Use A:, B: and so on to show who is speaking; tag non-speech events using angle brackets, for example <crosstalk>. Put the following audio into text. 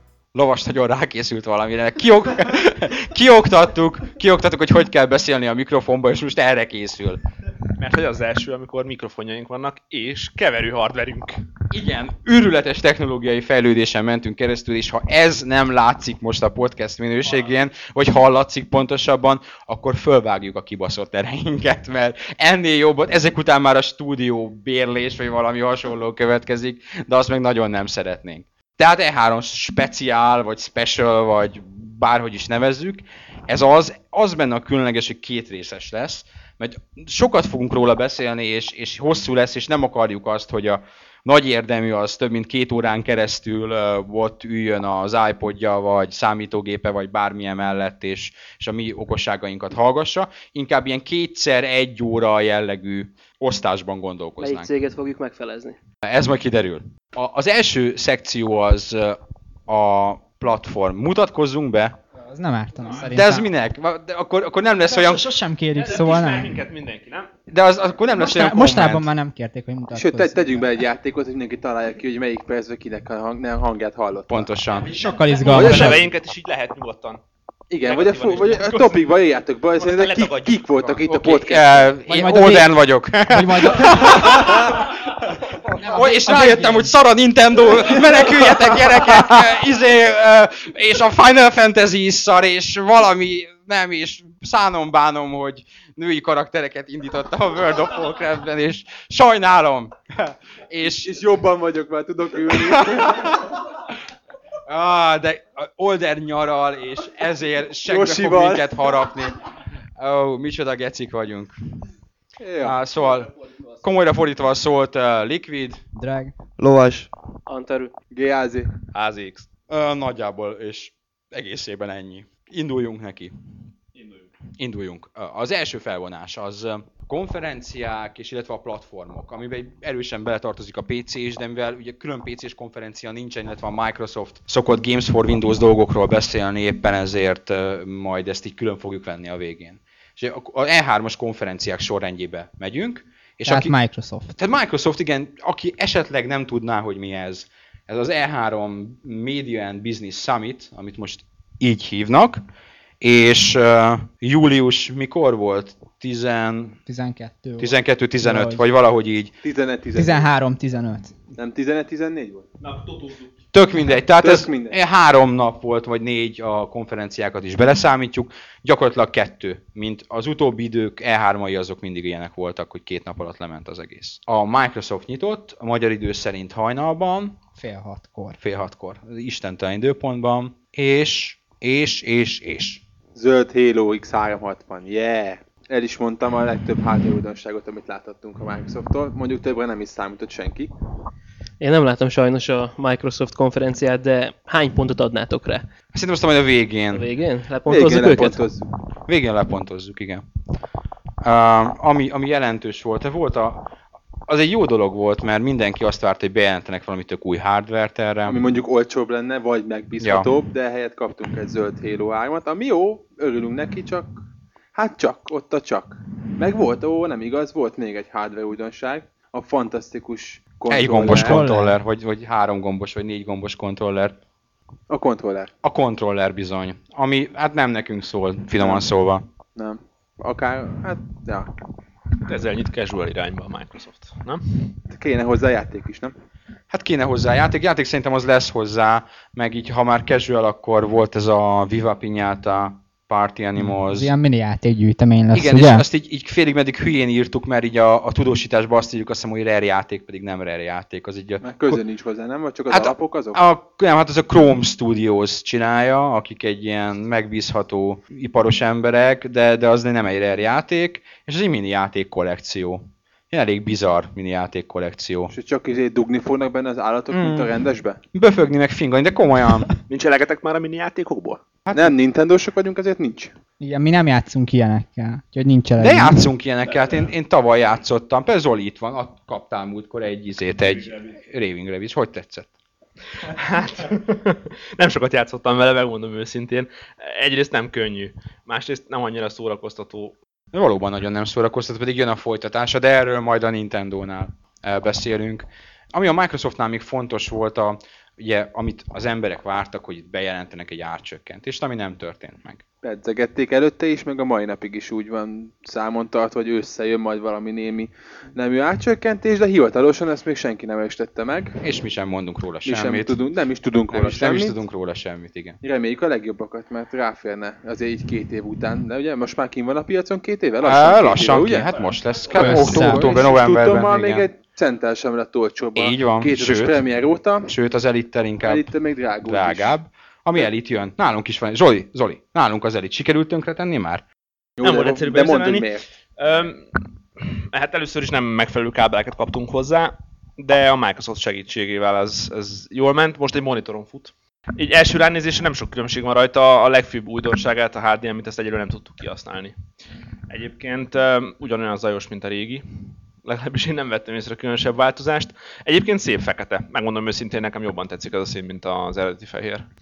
A: Lovas nagyon rákészült valamire. Kiok... kioktattuk, kioktattuk, hogy hogy kell beszélni a mikrofonba, és most erre készül.
B: Mert hogy az első, amikor mikrofonjaink vannak, és keverő hardverünk.
A: Igen, őrületes technológiai fejlődésen mentünk keresztül, és ha ez nem látszik most a podcast minőségén, vagy hallatszik pontosabban, akkor fölvágjuk a kibaszott ereinket, mert ennél jobbat, ezek után már a stúdió bérlés, vagy valami hasonló következik, de azt meg nagyon nem szeretnénk. Tehát E3 speciál, vagy special, vagy bárhogy is nevezzük, ez az, az benne a különleges, hogy két részes lesz, mert sokat fogunk róla beszélni, és, és hosszú lesz, és nem akarjuk azt, hogy a nagy érdemű az több mint két órán keresztül ö, ott üljön az iPodja, vagy számítógépe, vagy bármilyen mellett, és, és a mi okosságainkat hallgassa. Inkább ilyen kétszer egy óra jellegű osztásban
C: Melyik
A: gondolkoznánk.
C: céget fogjuk megfelezni?
A: Ez majd kiderül. A, az első szekció az ö, a platform. Mutatkozzunk be.
D: Az nem ártana szerintem.
A: De ez minek? Va- De akkor, akkor nem lesz olyan,
D: Sosem kérjük, szóval
B: ismer
D: nem.
B: minket mindenki, nem?
A: de az, akkor nem lesz olyan
D: Mostá- mostában
A: komment.
D: már nem kérték, hogy mutatkozzon.
E: Sőt, te, tegyünk be egy játékot, hogy mindenki találja ki, hogy melyik percben kinek a hang, nem, hangját hallott.
A: Pontosan.
D: Sokkal
B: Vagy a
D: izgalmas.
B: neveinket is így lehet <laughs> nyugodtan.
E: Igen, vagy a,
B: Negatívan
E: fo-
B: is
E: vagy a
B: nyilatkozunk.
E: topikba írjátok be, hogy szerintem kik,
B: letagadjuk.
E: kik voltak itt
A: Oké,
E: a podcast.
A: eh,
D: Vagy
A: Én
D: majd a
A: Oden vagyok.
D: Vagy majd
A: <laughs>
D: a...
A: Ó, és rájöttem, hogy szar a Nintendo, meneküljetek gyerekek, eh, izé, eh, és a Final Fantasy is szar, és valami, nem, és szánom bánom, hogy női karaktereket indította a World of Warcraftben, és
E: <laughs>
A: sajnálom. És,
E: És jobban vagyok, már tudok ülni.
A: á, Ah, de Older nyaral, és ezért segbe fog
E: Josival.
A: minket harapni. Ó, micsoda gecik vagyunk.
E: <laughs> ja.
A: Á, szóval, komolyra fordítva szólt eh, Liquid,
D: Drág.
F: Lovas.
C: Antaru.
E: Géázi.
B: AZX.
A: Ö, nagyjából, és egészében ennyi. Induljunk neki. Induljunk. Ö, Az első felvonás az ö, konferenciák, és illetve a platformok, amiben erősen beletartozik a PC is, de mivel ugye külön PC-s konferencia nincsen, illetve a Microsoft szokott Games for Windows dolgokról beszélni, éppen ezért ö, majd ezt így külön fogjuk venni a végén. És a a E3-as konferenciák sorrendjébe megyünk, és
D: És Tehát
A: aki...
D: Microsoft.
A: Tehát Microsoft, igen, aki esetleg nem tudná, hogy mi ez, ez az E3 Media and Business Summit, amit most így hívnak, és uh, július mikor volt? 10
D: 12 volt.
A: 12-15,
D: Vagy.
A: vagy valahogy így.
E: 11-14.
D: 13-15.
E: Nem 11-14 volt?
B: Na, totózzuk.
A: Tök mindegy, tehát
E: Tök
A: ez e
E: mindegy.
A: három nap volt, vagy négy a konferenciákat is beleszámítjuk, gyakorlatilag kettő, mint az utóbbi idők E3-ai azok mindig ilyenek voltak, hogy két nap alatt lement az egész. A Microsoft nyitott, a magyar idő szerint hajnalban,
D: Fél hatkor.
A: fél hatkor, az istentelen időpontban, és, és, és, és.
E: Zöld Halo X360. Yeah! El is mondtam a legtöbb hardware újdonságot, amit láthattunk a Microsofttól. Mondjuk többre nem is számított senki.
C: Én nem láttam sajnos a Microsoft konferenciát, de hány pontot adnátok rá?
A: Szerintem azt majd a
C: A
A: végén,
C: végén?
E: Végén
C: Lepontozzuk őket?
E: lepontozzuk.
A: végén lepontozzuk, igen. Uh, ami, ami jelentős volt, volt a, az egy jó dolog volt, mert mindenki azt várta, hogy bejelentenek valami tök új hardvert erre.
E: Ami mondjuk olcsóbb lenne, vagy megbízhatóbb, de helyett kaptunk egy zöld Halo 3-at, ami jó, örülünk neki, csak hát csak, ott a csak. Meg volt, ó, nem igaz, volt még egy hardware újdonság, a fantasztikus
A: egy
E: kontroller.
A: gombos
D: kontroller.
A: kontroller, vagy, vagy három gombos, vagy négy gombos kontroller.
E: A kontroller,
A: A kontroller bizony, ami hát nem nekünk szól, finoman szólva.
E: nem. Akár, hát, ja.
B: Ezzel nyit casual irányba a Microsoft, nem?
E: Kéne hozzá játék is, nem?
A: Hát kéne hozzá játék, játék szerintem az lesz hozzá, meg így ha már casual, akkor volt ez a Viva Pinyata, Party
D: Az
A: Animals.
D: Mm, ilyen mini játékgyűjtemény lesz,
A: Igen, és
D: ugye?
A: azt így, így félig meddig hülyén írtuk, mert így a, a tudósításban azt írjuk, azt hiszem, hogy rare játék, pedig nem rare játék. Az így a,
E: Mert közön nincs hozzá, nem? Vagy csak az
A: Hát
E: hát,
A: a-
E: alapok azok?
A: a, nem, hát az a Chrome Studios csinálja, akik egy ilyen megbízható iparos emberek, de, de az nem egy rare játék, és az egy mini játék kollekció. Ilyen elég bizarr mini játék kollekció.
E: És hogy csak izé dugni fognak benne az állatok,
A: Mm.
E: mint a rendesbe?
A: Böfögni meg fingani, de komolyan.
B: Nincs elegetek már a mini játékokból?
E: Hát nem, Nintendósok vagyunk, ezért nincs.
D: Igen, mi nem játszunk ilyenekkel. Úgyhogy nincs
A: De
D: elég.
A: játszunk ilyenekkel, hát én, én tavaly játszottam, például Zoli itt van, att, kaptál múltkor egy izét, egy Raving Rabbids, hogy tetszett?
B: Hát, <laughs> nem sokat játszottam vele, megmondom őszintén. Egyrészt nem könnyű, másrészt nem annyira szórakoztató.
A: Valóban nagyon nem szórakoztat, pedig jön a folytatása, de erről majd a Nintendo-nál eh, beszélünk. Ami a Microsoftnál még fontos volt, a, ugye, amit az emberek vártak, hogy itt bejelentenek egy árcsökkentést, ami nem történt meg.
E: pedzegették előtte is, meg a mai napig is úgy van számon tartva, hogy összejön majd valami némi nemű átcsökkentés, de hivatalosan ezt még senki nem estette meg.
A: És mi sem mondunk róla
E: Mi
A: semmit.
E: sem tudunk, nem is tudunk
A: nem,
E: róla
A: is, nem is
E: semmit.
A: tudunk róla semmit, igen.
E: Reméljük a legjobbakat, mert ráférne azért így két év után, de ugye most már kint van a piacon két éve?
A: Lassan,
E: két
A: lassan
E: éve,
A: ki, hát most lesz. Kb.
C: Össze.
A: Október, október,
E: És Tudom,
A: novemberben.
E: már még
A: Igen.
E: egy centel sem lett olcsóbb a
A: Így van,
E: 2000-es
A: sőt.
E: premier óta,
A: Sőt, az elittel
E: hát
A: inkább
E: itt még drágult is.
A: drágább. Ami elit jön. Nálunk is van. Zoli, Zoli, nálunk az elit. Sikerült tönkretenni már?
E: Jó,
B: Nem
E: de-
B: volt egyszerűbb
E: De mondd, hogy
B: üzemelni.
E: miért.
B: Öm, hát először is nem megfelelő kábeleket kaptunk hozzá, de a Microsoft segítségével ez, ez jól ment. Most egy monitoron fut. Így első ránézésre nem sok különbség van rajta, a legfőbb újdonságát, a HDMI, amit ezt egyelőre nem tudtuk kihasználni. Egyébként öm, ugyanolyan zajos, mint a régi. Legalábbis én nem vettem észre különösebb változást. Egyébként szép fekete. Megmondom őszintén, nekem jobban tetszik ez a szín, mint az eredeti fehér.